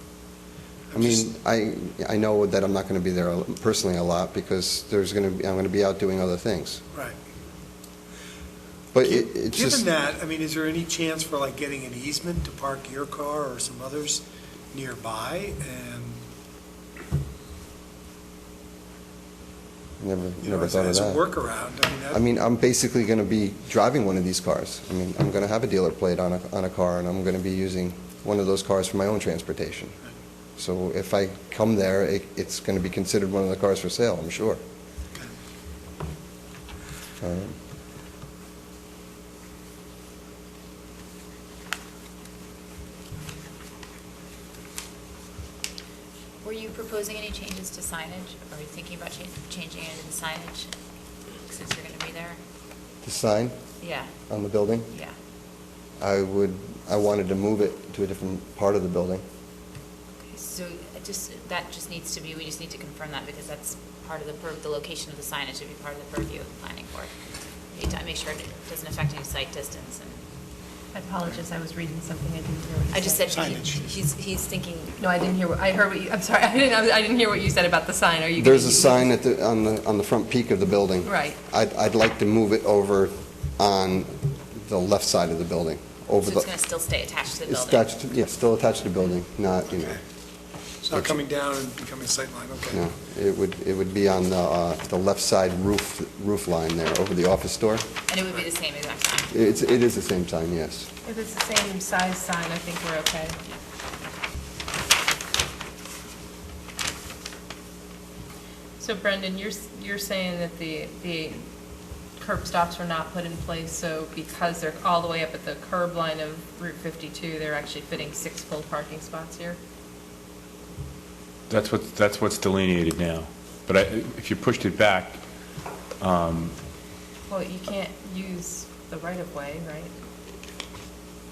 I mean, I, I know that I'm not going to be there personally a lot because there's going to be, I'm going to be out doing other things. Right. But it, it's Given just, that, I mean, is there any chance for like getting an easement to park your car or some others nearby? And, never, you know, never as thought of as a that. workaround, I mean, I that- mean, I'm basically going to be driving one of these cars. I mean, I'm going to have a dealer plate on a, on a car and I'm going to be using one of those cars for my own transportation. So if I come there, it, it's going to be considered one of the cars for sale, I'm sure. All right. Were you proposing any changes to signage, or are you thinking about chan- changing any of the signage, since you're going to be there? The sign Yeah, on the building? yeah. I would, I wanted to move it to a different part of the building. Okay, So it just, that just needs to be, we just need to confirm that, because that's part of the, pur- the location of the signage should be part of the purview of the planning board. We Need to make sure it doesn't affect any site distance, and I apologize, I was reading something, I didn't hear what you said. I just said, he- Signage. he's, he's thinking, No, I didn't hear, what I heard what you, I'm sorry, I didn't, I didn't hear what you said about the sign, are you? There's a gonna- sign at the, on the, on the front peak of the building. Right. I'd, I'd like to move it over on the left side of the building, so over it's the. going to still stay attached to the It's building. attached, to- yeah, still attached to the building, not, you know, it's not coming down and becoming sightline, okay. no. It would, it would be on the, uh, the left side roof, roof line there, over the office door. And it would be the same exact sign. It's, it is the same sign, yes. If it's the same size sign, I think we're okay. So Brendan, you're, s- you're saying that the, the curb stops were not put in place, so because they're all the way up at the curb line of Route 52, they're actually fitting six full parking spots here? That's what, that's what's delineated now. But I, if you pushed it back, Well, you can't use the right-of-way, right?